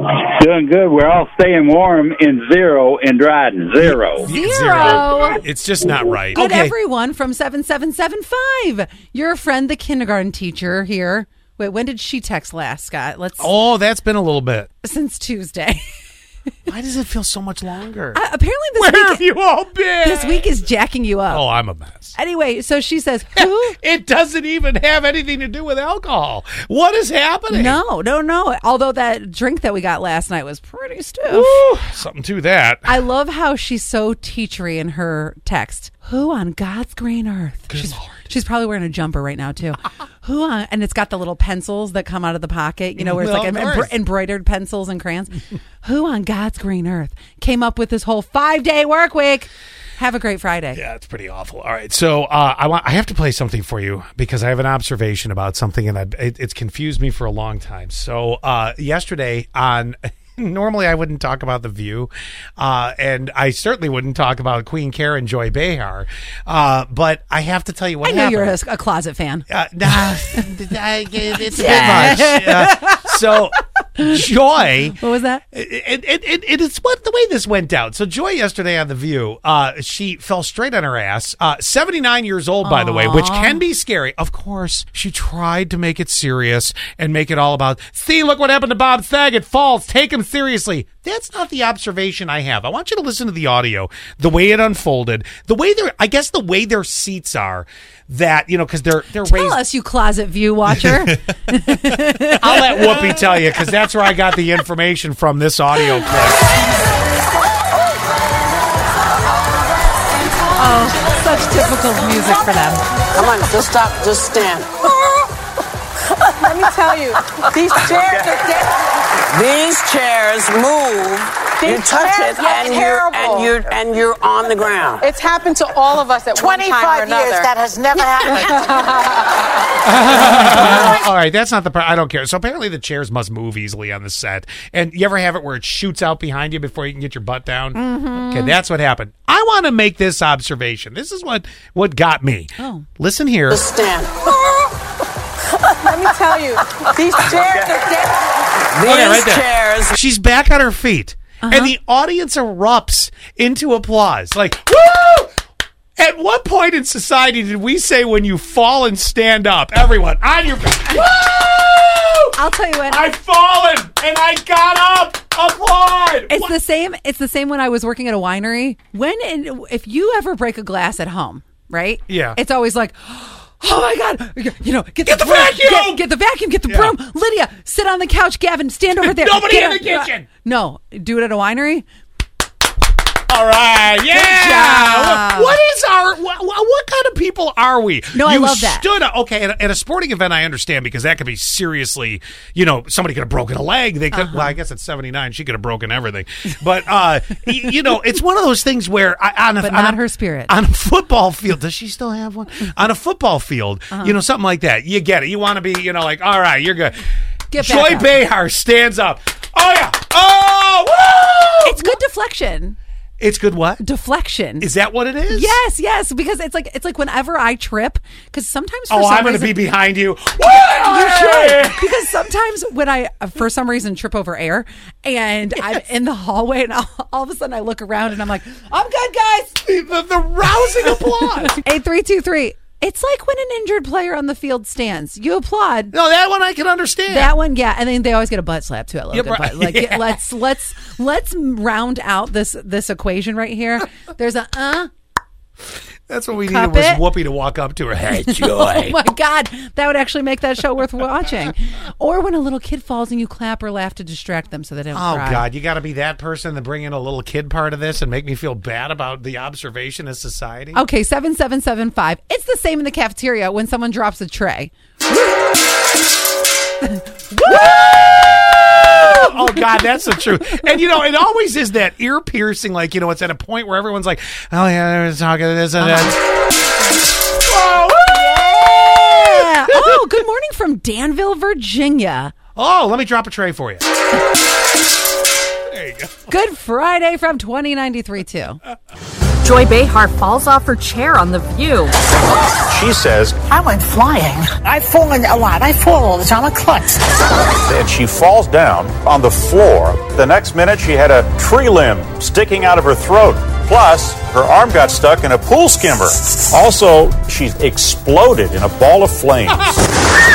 Doing good. We're all staying warm in zero in Dryden. Zero. Zero. It's just not right. Good okay. everyone from 7775. Your friend, the kindergarten teacher here. Wait, when did she text last, Scott? Let's oh, that's been a little bit. since Tuesday. Why does it feel so much longer? Uh, apparently this Where week have you all been? this week is jacking you up. Oh, I'm a mess. Anyway, so she says, "Who? It doesn't even have anything to do with alcohol. What is happening? no, no, no." Although that drink that we got last night was pretty stiff. Woo, something to that. I love how she's so teachery in her text. Who on God's green earth? she's, Lord. she's probably wearing a jumper right now too. Who on? And it's got the little pencils that come out of the pocket, you know, where it's Well, like of em- embro- course. embroidered pencils and crayons. Who on God's green earth came up with this whole five day work week? Have a great Friday. Yeah, it's pretty awful. All right, so uh, I want I have to play something for you because I have an observation about something, and I, it, it's confused me for a long time. So uh, yesterday on. Normally, I wouldn't talk about The View, uh, and I certainly wouldn't talk about Queen Karen and Joy Behar. Uh, but I have to tell you what I know happened. you're a, a closet fan. Uh, nah, it's a bit much. Uh, so, Joy. What was that? It, it, it, it is what the way this went down. So Joy yesterday on the View, uh, she fell straight on her ass. Uh, Seventy nine years old, by the way, which can be scary. Of course, she tried to make it serious and make it all about. See, look what happened to Bob Saget. Falls. Take him seriously. That's not the observation I have. I want you to listen to the audio, the way it unfolded, the way their, I guess, the way their seats are. That you know, because they're they're Tell raised. us, you closet view watcher. I'll let Whoopi tell you because that's where I got the information from this audio clip. oh, such typical music for them. Come on, just stop, just stand. Let me tell you, these chairs are dead. These chairs move. you These touch chairs it, look and you're and terrible. you're and you're on the ground. It's happened to all of us at one time or 25 another. years that has never happened. all right, that's not the part. I don't care. So apparently the chairs must move easily on the set. And you ever have it where it shoots out behind you before you can get your butt down? Okay, that's what happened. I want to make this observation. This is what what got me. Oh. Listen here. Just stand. Let me tell you, these chairs are dead. These right there. chairs She's back on her feet, and the audience erupts into applause, like woo! At what point in society did we say when you fall and stand up, everyone on your feet? Woo! I'll tell you what. I've fallen and I got up. Applaud. It's What- the same. It's the same when I was working at a winery. When and if you ever break a glass at home, right? Yeah. It's always like, oh my god, you know, get, Get the broom, vacuum! get, get the vacuum, get the Yeah. broom. Lydia, sit on the couch. Gavin, stand over there. Nobody Get in the up. kitchen. No, do it at a winery. All right. Yeah. job. What- what is our what, what- what kind of people are we? No, I you love that. Stood up, okay at a, at a sporting event. I understand because that could be seriously. You know, somebody could have broken a leg. They could. Uh-huh. Well, I guess at seventy nine, she could have broken everything. But uh, y- you know, it's one of those things where I, on a, But on not a- her spirit. on a football field. Does she still have one? on a football field, Uh-huh. you know, something like that. You get it. You want to be, you know, like all right, you're good. Get back Joy up. Behar stands up. Oh yeah. Oh. Woo! It's good deflection. It's good. What Deflection. is that? What it is? yes, yes, because it's like it's like whenever I trip, because sometimes for Oh, some I'm going to reason- be behind you. You should. Because sometimes when I, uh, for some reason, trip over air and I'm in the hallway and all, all of a sudden I look around and I'm like, I'm good, guys. The, the, the rousing applause. 8323. It's like when an injured player on the field stands. You applaud. No, that one I can understand. That one, yeah, and then they always get a butt slap too. I love Yeah, good right. butt. Like Yeah. let's let's let's round out this this equation right here. There's a uh, That's what we Cup needed it. was Whoopi to walk up to her. Hey, Joy. Oh my God, that would actually make that show worth watching. Or when a little kid falls and you clap or laugh to distract them so they don't. Oh cry. God! You got to be that person to bring in a little kid part of this and make me feel bad about the observation of society. Okay, 7775. It's the same in the cafeteria when someone drops a tray. oh God, that's the truth. And you know, it always is that ear piercing. Like you know, it's at a point where everyone's like, "Oh yeah, they're talking this and Uh-huh. that." Yeah. oh, good morning from Danville, Virginia. Oh, let me drop a tray for you. there you go. Good Friday from 2093, too. Joy Behar falls off her chair on The View. She says I went flying. I've fallen a lot. I fall all the time. I'm a klutz. that she falls down on the floor. The next minute, she had a tree limb sticking out of her throat. Plus, her arm got stuck in a pool skimmer. Also, she's exploded in a ball of flames.